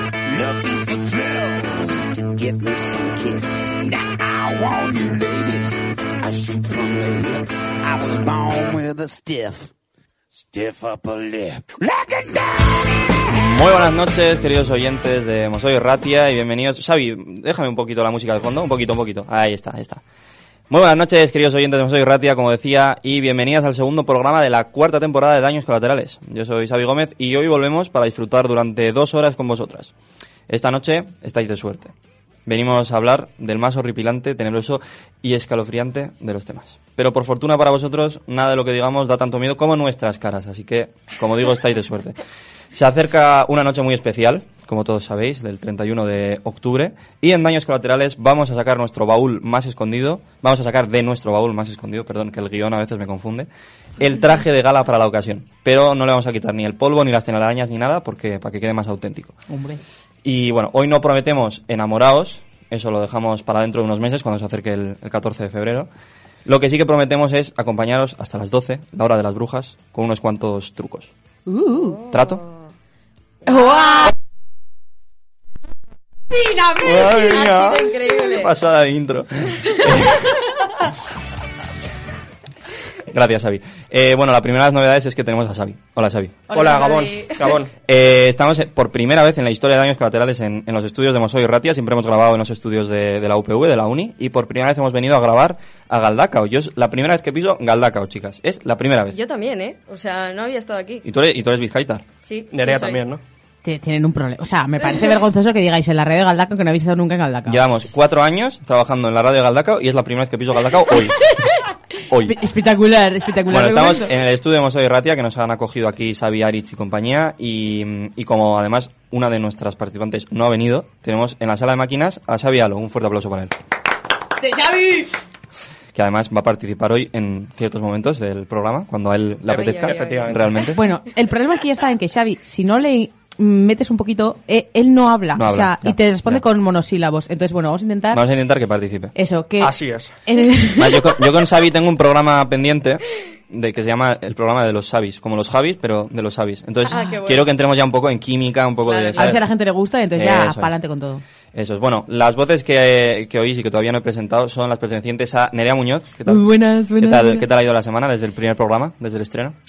Get me some kicks. Now I want you ladies. I shoot from the hip. I was born with a stiff. Stiff upper lip. Lock it down. Muy buenas noches, queridos oyentes de Mosoy Ratia y bienvenidos. Xavi, déjame un poquito la música de fondo, un poquito, un poquito. Ahí está, ahí está. Muy buenas noches, queridos oyentes de Mosoy Ratia, como decía, y bienvenidas al segundo programa de la cuarta temporada de Daños Colaterales. Yo soy Xavi Gómez y hoy volvemos para disfrutar durante dos horas con vosotras. Esta noche estáis de suerte. Venimos a hablar del más horripilante, tenebroso y escalofriante de los temas. Pero por fortuna para vosotros, nada de lo que digamos da tanto miedo como nuestras caras, así que, como digo, estáis de suerte. Se acerca una noche muy especial, como todos sabéis, del 31 de octubre, y en daños colaterales vamos a sacar nuestro baúl más escondido, vamos a sacar de nuestro baúl más escondido, perdón, que el guión a veces me confunde, el traje de gala para la ocasión. Pero no le vamos a quitar ni el polvo, ni las telarañas, ni nada, porque para que quede más auténtico. Hombre. Y bueno, hoy no prometemos enamoraos, eso lo dejamos para dentro de unos meses, cuando se acerque el, el 14 de febrero. Lo que sí que prometemos es acompañaros hasta las 12, la hora de las brujas, con unos cuantos trucos. Uh. ¿Trato? ¡Guau! ¡Madre mía! sido increíble. ¡Qué pasada de intro! Gracias, Xavi. Eh, bueno, la primera de las novedades es que tenemos a Xavi. Hola, Xavi. Hola, Hola, Gabón. Xavi. Gabón. Eh, estamos eh, por primera vez en la historia de daños colaterales en, en los estudios de Mosoy y Ratia. Siempre hemos grabado en los estudios de, de la UPV, de la Uni. Y por primera vez hemos venido a grabar a Galdacao. Yo es la primera vez que piso Galdacao, chicas. Es la primera vez. Yo también, ¿eh? O sea, no había estado aquí. Y tú eres, y tú eres vizcaíta. Sí. Nerea yo soy. también, ¿no? T- Tienen un problema. O sea, me parece vergonzoso que digáis en la red de Galdaco que no habéis estado nunca en Galdaco. Llevamos cuatro años trabajando en la radio de Galdacao y es la primera vez que piso Galdacao hoy. hoy. Espe- Espectacular, espectacular. Bueno, estamos argumento. en el estudio de Mosoy y Ratia, que nos han acogido aquí Xavi Aritz y compañía, y, y como además una de nuestras participantes no ha venido, tenemos en la sala de máquinas a Xavi Alo, un fuerte aplauso para él, que además va a participar hoy en ciertos momentos del programa, cuando a él le Ay, apetezca, ay, ay. Efectivamente. realmente. Bueno, el problema aquí está en que Xavi, si no le metes un poquito, eh, él no habla. No o sea, habla, ya, y te responde ya. con monosílabos. Entonces, bueno, vamos a intentar Vamos Ah, a intentar que participe. eso, Eh, que... Así es. en el- Además, yo, con, yo con Xavi tengo un programa pendiente de que se llama el programa de los Xavis, como los Javis, pero de los Xavis. Entonces, Ah, qué bueno. quiero que entremos ya un poco en química, un poco Claro, de... a ver ¿sabes? si a la gente le gusta y entonces Eso ya, es. pa'lante con todo. Eso es. Bueno, las voces que, que oís y que todavía no he presentado son las pertenecientes a Nerea Muñoz. ¿Qué tal? Muy buenas, buenas, ¿Qué tal, buenas. ¿Qué tal ha ido la semana desde el primer programa, desde el estreno?